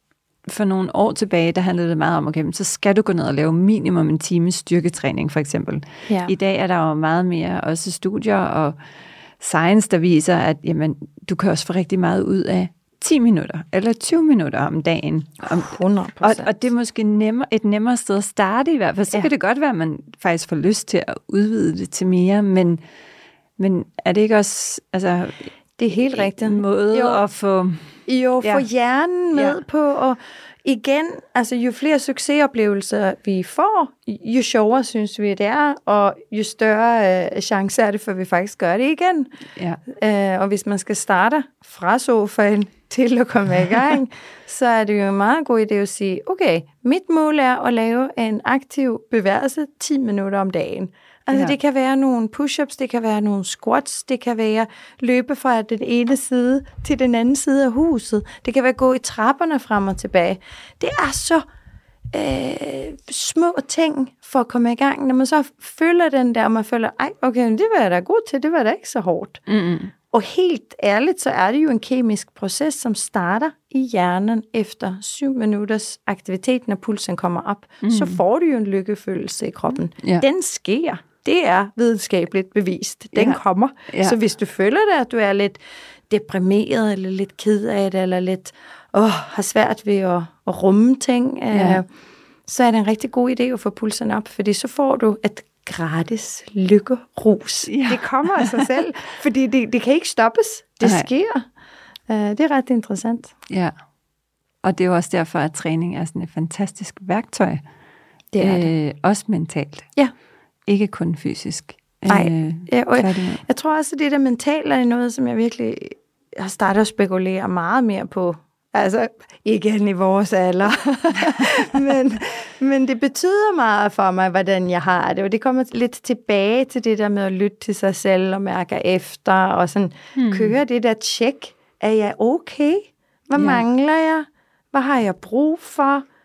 for nogle år tilbage, der handlede det meget om, okay, så skal du gå ned og lave minimum en time styrketræning, for eksempel. Ja. I dag er der jo meget mere også studier og science, der viser, at jamen, du kan også få rigtig meget ud af 10 minutter eller 20 minutter om dagen. Om, 100 og, og det er måske nemmere, et nemmere sted at starte i hvert fald. Så Ja. kan det godt være, at man faktisk får lyst til at udvide det til mere, men, men er det ikke også altså, det er helt rigtigt. en måde jo. at få Jo, få Ja. hjernen med Ja. på, og igen, altså jo flere succesoplevelser vi får, jo sjovere synes vi det er, og jo større øh, chance er det for, at vi faktisk gør det igen. Ja. Øh, og hvis man skal starte fra sofaen til at komme i gang, så er det jo en meget god idé at sige, okay, mit mål er at lave en aktiv bevægelse 10 minutter om dagen. Altså Ja. det kan være nogle push-ups, det kan være nogle squats, det kan være løbe fra den ene side til den anden side af huset. Det kan være gå i trapperne frem og tilbage. Det er så øh, små ting for at komme i gang. Når man så føler den der, og man føler, ej, okay, det var jeg da god til, det var da ikke så hårdt. Mm-mm. Og helt ærligt, så er det jo en kemisk proces, som starter i hjernen efter syv minutters aktivitet, når pulsen kommer op. Mm. Så får du jo en lykkefølelse i kroppen. Ja. Den sker. Det er videnskabeligt bevist. Den Ja. kommer. Ja. Så hvis du føler det, at du er lidt deprimeret, eller lidt ked af det, eller lidt åh, har svært ved at, at rumme ting, Ja. øh, så er det en rigtig god idé at få pulsen op, fordi så får du et gratis lykkerus. Ja. Det kommer af sig selv, fordi det, det kan ikke stoppes. Det Nej. sker. Uh, det er ret interessant. Ja. Og det er jo også derfor, at træning er sådan et fantastisk værktøj. Det er det. Øh, også mentalt. Ja. Ikke kun fysisk. Nej. Øh, Ja, og jeg, jeg tror også, at det der mentale er noget, som jeg virkelig har startet at spekulere meget mere på. Altså, igen i vores alder. men, men det betyder meget for mig, hvordan jeg har det. Og det kommer lidt tilbage til det der med at lytte til sig selv og mærke efter. Og sådan hmm. køre det der tjek. Er jeg okay? Hvad ja. mangler jeg? Hvad har jeg brug for?